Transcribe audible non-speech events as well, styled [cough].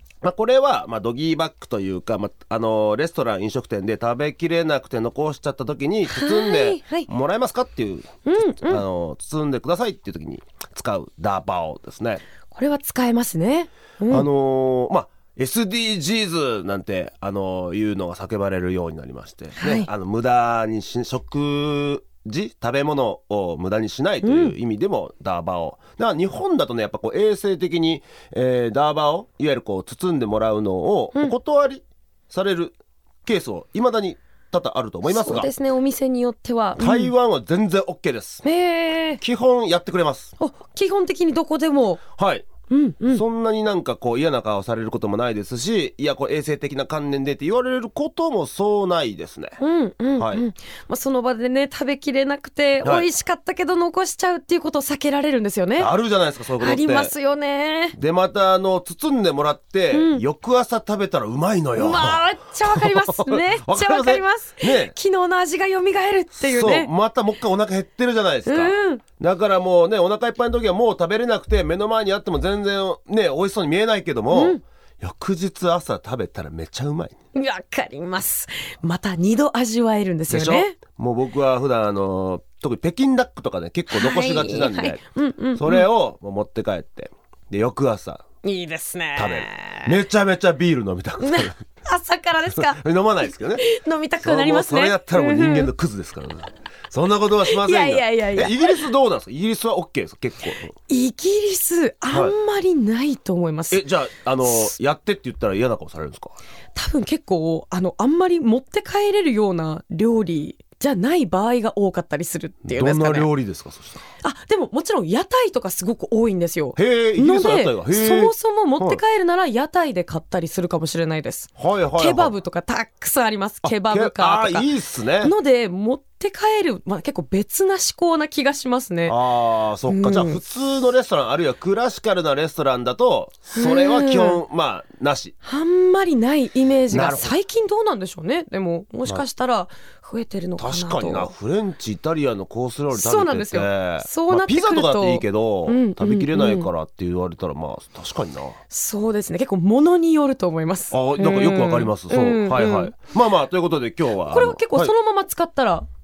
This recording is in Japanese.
まあ、これは、まあ、ドギーバッグというか、まああのレストラン飲食店で食べきれなくて残しちゃった時に包んではいもらえますかっていう、あの包んでくださいっていう時に使うダーバオですね。これは使えますね。うんあのーまあ SDGs なんて、あのーいうのが叫ばれるようになりまして、ねはいあの無駄にし食事食べ物を無駄にしないという意味でも、ダーバオだから日本だとねやっぱこう衛生的に、えーダーバオいわゆるこう包んでもらうのをお断りされるケースをいまだに多々あると思いますそうが、ですね、お店によっては。うん台湾は全然 OK です、へえ。基本やってくれますお、基本的にどこでも。はいうん、うん。そんなになんかこう嫌な顔されることもないですしいやこれ衛生的な観念でって言われることもそうないですね。うんうんうんはいまあ、その場でね食べきれなくて、はい美味しかったけど残しちゃうっていうことを避けられるんですよね。ああるじゃないですかそういうことって。りますよね。でまたあの包んでもらって、うん翌朝食べたらうまいのうよ。わーめっちゃわかり [laughs] ますめっちゃわかります。わかりませんね昨日の味が蘇るっていうそうね。またもう一回お腹減ってるじゃないですか、うんだからもうねお腹いっぱいの時はもう食べれなくて目の前にあっても全然ね美味しそうに見えないけども、翌日朝食べたらめっちゃうまいわかります。また二度味わえるんですでよしょ、ね。もう僕は普段あの特に北京ダックとかね結構残しがちなんで、はいはいうんうんそれをもう持って帰ってで翌朝いいですね。食べる、めちゃめちゃビール飲みたくなる。朝からですか [laughs] 飲まないですけ [laughs] どね飲みたくなりますね。そうもうそれやったらもう人間うんのクズですからねそんなことはしませんがいやいやいやいやえイギリスどうなんですかイギリスは OK です結構イギリスあんまりないと思います。えじゃああのやってって言ったら嫌な顔されるんですか多分結構あのあんまり持って帰れるような料理じゃない場合が多かったりするっていうんでどすんかなね。料理ですかそしたらあでももちろん屋台とかすごく多いんですよ。へえイギのリスはやったりがへでえそもそも持って帰るなら屋台で買ったりするかもしれないです。はいはいはいケバブとかたくさんあります。ケバブカーとあかい。いっすねので持って帰る、まあ、結構別な思考な気がしますね。あーそっか、うんじゃあ普通のレストランあるいはクラシカルなレストランだとそれは基本、まあなしあんまりないイメージながるほど最近どうなんでしょうね。でももしかしたら増えてるのかなと。確かになフレンチイタリアのコース料理食べててそうなんですよそうなってくるとまあ、ピザとかだっていいけど、うん食べきれないからって言われたらまあ確かになあそうですね結構ものによると思いますーなんかよくわかります、んそう、んはいはういんまあまあということで今日はこれは結構あのそのまま使ったら、は